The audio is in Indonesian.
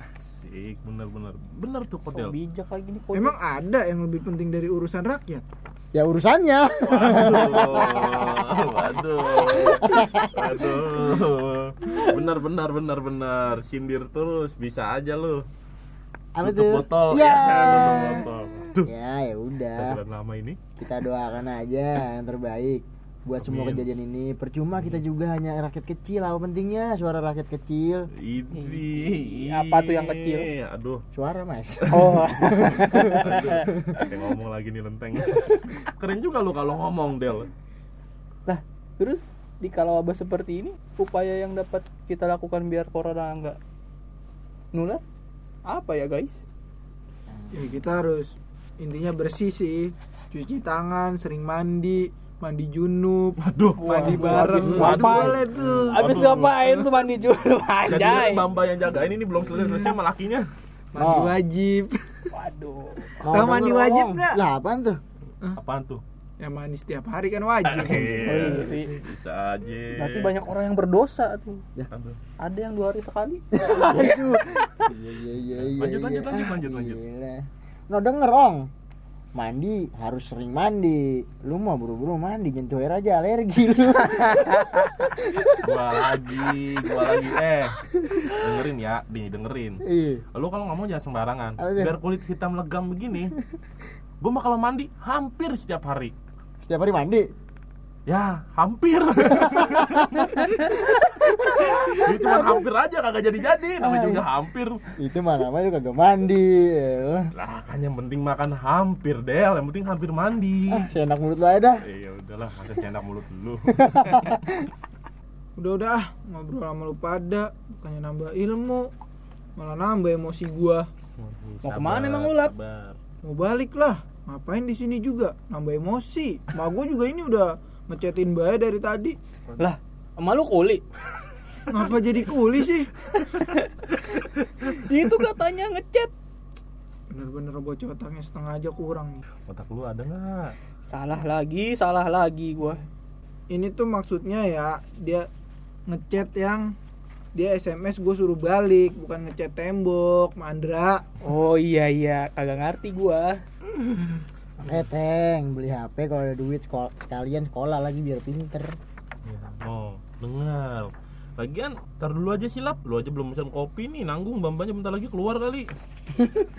Sik, bener bener bener tuh Oh, kodel. bijak lagi nih kode. emang ada yang lebih penting dari urusan rakyat Ya urusannya. Waduh, waduh, waduh. Bener bener bener bener. Sindir terus bisa aja lu. Apa Tutup tuh? botol. Ya. tutup botol. Ya, ya udah. Lama ini. Kita doakan aja yang terbaik buat semua Amin. kejadian ini. Percuma kita juga hanya rakyat kecil. Apa pentingnya suara rakyat kecil? Ini Apa tuh yang kecil? Aduh, Suara, Mas. Oh, aduh. Ngomong lagi nih lenteng. Keren juga lu kalau ngomong Del. Nah, terus di kala wabah seperti ini, upaya yang dapat kita lakukan biar corona nggak nular apa ya guys? ya kita harus intinya bersih sih cuci tangan sering mandi mandi junub Waduh, mandi Waduh, bareng waduh. boleh tuh Abis Waduh. ngapain tuh mandi dulu Jadi anjay. Mbak Mbak yang jagain ini belum selesai selesai sama lakinya. mandi Oh. wajib Waduh. Tahu mandi wajib nggak? Lah, apaan tuh? Apaan tuh? ya mandi setiap hari kan wajib Iya, sih. bisa aja. Berarti banyak orang yang berdosa tuh. Aduh. Ada yang dua hari sekali. Aduh. Iya, iya, iya, iya. Lanjut, iya. lanjut, lanjut, lanjut, lanjut. No denger, Ong. Mandi harus sering mandi. Lu mah buru-buru mandi, nyentuh air aja alergi lu. Gua lagi, gua lagi. Eh, dengerin ya, nih dengerin. Iya. Lu kalau ngomong jangan sembarangan. Apa tuh? Biar kulit hitam legam begini. Gua mah kalau mandi hampir setiap hari. Setiap hari mandi. Ya, hampir. Ini cuma hampir aja kagak jadi-jadi, namanya juga hampir. Itu mah namanya juga kagak mandi. Ya. Lah, kan yang penting makan hampir, Del. Yang penting hampir mandi. Ah, seenak mulut lu aja dah. Eh, ya udahlah, masa enak mulut dulu. udah udah ah ngobrol sama lu pada bukannya nambah ilmu malah nambah emosi gua Mau ke mana emang lu, Lap? Sabar. mau balik lah ngapain di sini juga nambah emosi ma gua juga ini udah ngechatin bae dari tadi Lah, emak lu kuli. ngapa jadi kuli sih Itu katanya ngechat. bener-bener bocah otaknya setengah aja kurang nih Otak lu ada nggak? Salah lagi, salah lagi gua. ini tuh maksudnya ya dia ngechat yang dia SMS gue suruh balik bukan ngechat tembok Mandra Oh iya iya, kagak ngerti gua. Eh, Teng, beli HP kalau ada duit sekol- sekalian sekolah lagi biar pinter. Ya, oh, dengar. Lagian, tar dulu aja silap. Lu aja belum pesan kopi nih, nanggung bambanya bentar lagi keluar kali.